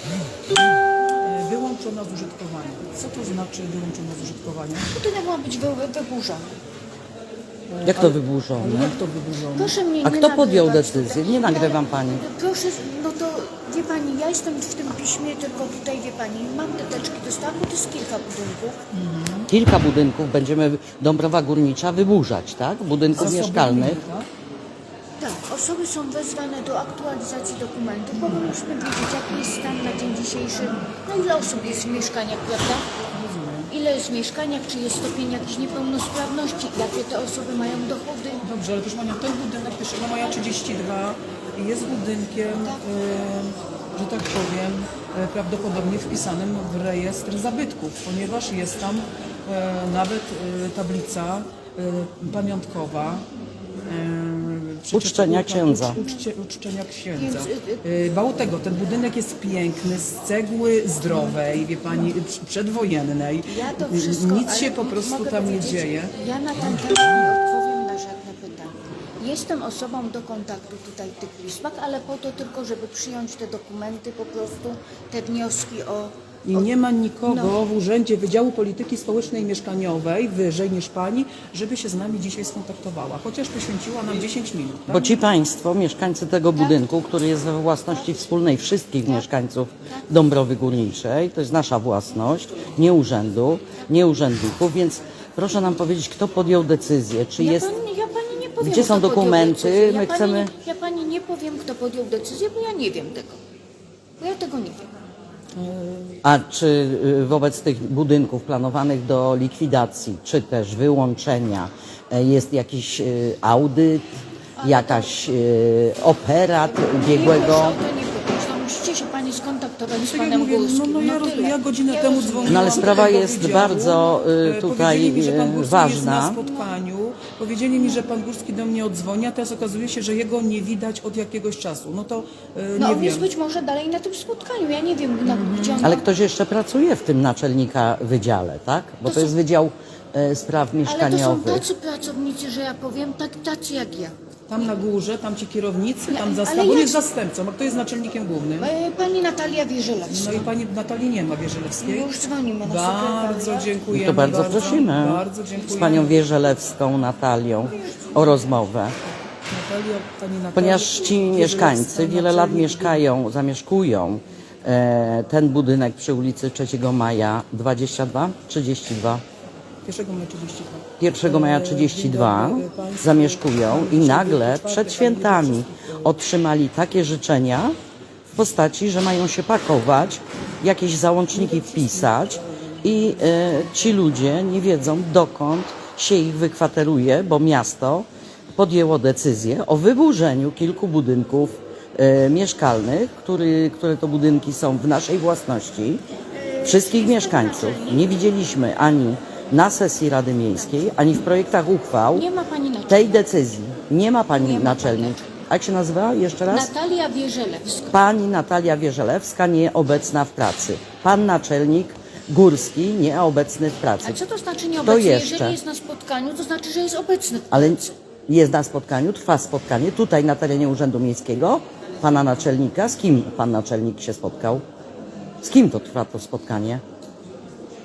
y, wyłączona z użytkowania. Co to znaczy wyłączona z użytkowania? Budynek ma być wy- wyburzony. Jak to Ale wyburzone? jak to wyburzone? Proszę mnie A nie kto podjął nagrywać decyzję? tutaj. Nie nagrywam pani. Proszę, no to wie pani, ja jestem w tym piśmie, tylko tutaj wie pani, mam te teczki dostawu, to jest kilka budynków. Kilka budynków będziemy Dąbrowa Górnicza wyburzać, tak? Budynków Zasoby mieszkalnych. gminy, tak? Tak, osoby są wezwane do aktualizacji dokumentów, bo my musimy wiedzieć, jaki jest stan na dzień dzisiejszy, no ile osób jest w mieszkaniach, prawda? Ile jest w mieszkaniach, czy jest stopień jakiejś niepełnosprawności, jakie te osoby mają dochody. Dobrze, ale proszę Panią, ten budynek 1 maja 32 jest budynkiem, y, że tak powiem, y, prawdopodobnie wpisanym w rejestr zabytków, ponieważ jest tam y, nawet y, tablica y, pamiątkowa. Uczczenia księdza. Uczcie, uczczenia księdza. Y, Mało tego, ten budynek jest piękny, z cegły zdrowej, wie Pani, y, przedwojennej. Ja to wszystko, Nic ale się po prostu mogę tam nie powiedzieć, dzieje. Ja na ten temat nie odpowiem na żadne pytanie. Jestem osobą do kontaktu tutaj w tych pismach, ale po to tylko, żeby przyjąć te dokumenty, po prostu te wnioski o... I nie ma nikogo No. w Urzędzie Wydziału Polityki Społecznej i Mieszkaniowej wyżej niż pani, żeby się z nami dzisiaj skontaktowała, chociaż poświęciła nam 10 minut. Tak? Bo ci państwo, mieszkańcy tego budynku, który jest we własności wspólnej wszystkich mieszkańców Dąbrowy Górniczej, to jest nasza własność, nie urzędu, nie urzędników, więc proszę nam powiedzieć, kto podjął decyzję, czy Ja, jest... pani, ja pani nie powiem, Gdzie są dokumenty? Ja My pani, chcemy- Ja pani nie powiem, kto podjął decyzję, bo ja nie wiem tego. Bo ja tego nie wiem. A czy y, wobec tych budynków planowanych do likwidacji, czy też wyłączenia e, jest jakiś y, audyt, jakaś y, operat Nie musicie się pani skontaktować z Tak jak panem mówię, no, Górskim. no, ja, roz- tyle. ja godzinę Ja temu dzwoniłam No ale do sprawa tego jest wydziału. bardzo, y, E, tutaj, powiedzieli mi, że pan Górski ważna. jest na spotkaniu. Powiedzieli mi, że pan Górski do mnie odzwoni, a teraz okazuje się, że jego nie widać od jakiegoś czasu. No to e, No nie on jest wiem. być może dalej na tym spotkaniu. Ja nie wiem, na, gdzie on Ale ktoś jeszcze pracuje w tym naczelnika wydziale, tak? Bo To to jest są- Wydział e, Spraw Ale to są Mieszkaniowych. tacy pracownicy, że ja powiem, tak, tacy jak ja. Tam na górze, tam ci kierownicy, tam zastępca. On jak- jest zastępcą, a kto jest naczelnikiem głównym? E, Pani Natalia Wierzelewska. No i pani Natalii nie ma Wierzelewskiej. Już dzwonimy na Bardzo sekretariat. dziękujemy. To bardzo prosimy Bardzo dziękujemy. z panią Wierzelewską Natalią o rozmowę. Natalio, pani Natalio, Ponieważ ci mieszkańcy wiele lat naczelnik mieszkają, zamieszkują e, ten budynek przy ulicy 3 Maja 22, 32. 1 maja 32. 1 maja 32 zamieszkują i nagle przed świętami otrzymali takie życzenia w postaci, że mają się pakować, jakieś załączniki wpisać i e, ci ludzie nie wiedzą dokąd się ich wykwateruje, bo miasto podjęło decyzję o wyburzeniu kilku budynków e, mieszkalnych, który, które to budynki są w naszej własności, wszystkich mieszkańców. Nie widzieliśmy ani na sesji Rady Miejskiej, ani w projektach uchwał Nie ma pani tej decyzji. Nie ma pani Nie ma naczelnik. A jak się nazywa jeszcze raz? Natalia Wierzelewska. Pani Natalia Wierzelewska nieobecna w pracy. Pan naczelnik Górski nieobecny w pracy. A co to znaczy nieobecny? jeszcze? Jeżeli jest na spotkaniu, to znaczy, że jest obecny. Ale jest na spotkaniu, trwa spotkanie tutaj na terenie Urzędu Miejskiego, pana naczelnika. Z kim pan naczelnik się spotkał? Z kim to trwa to spotkanie?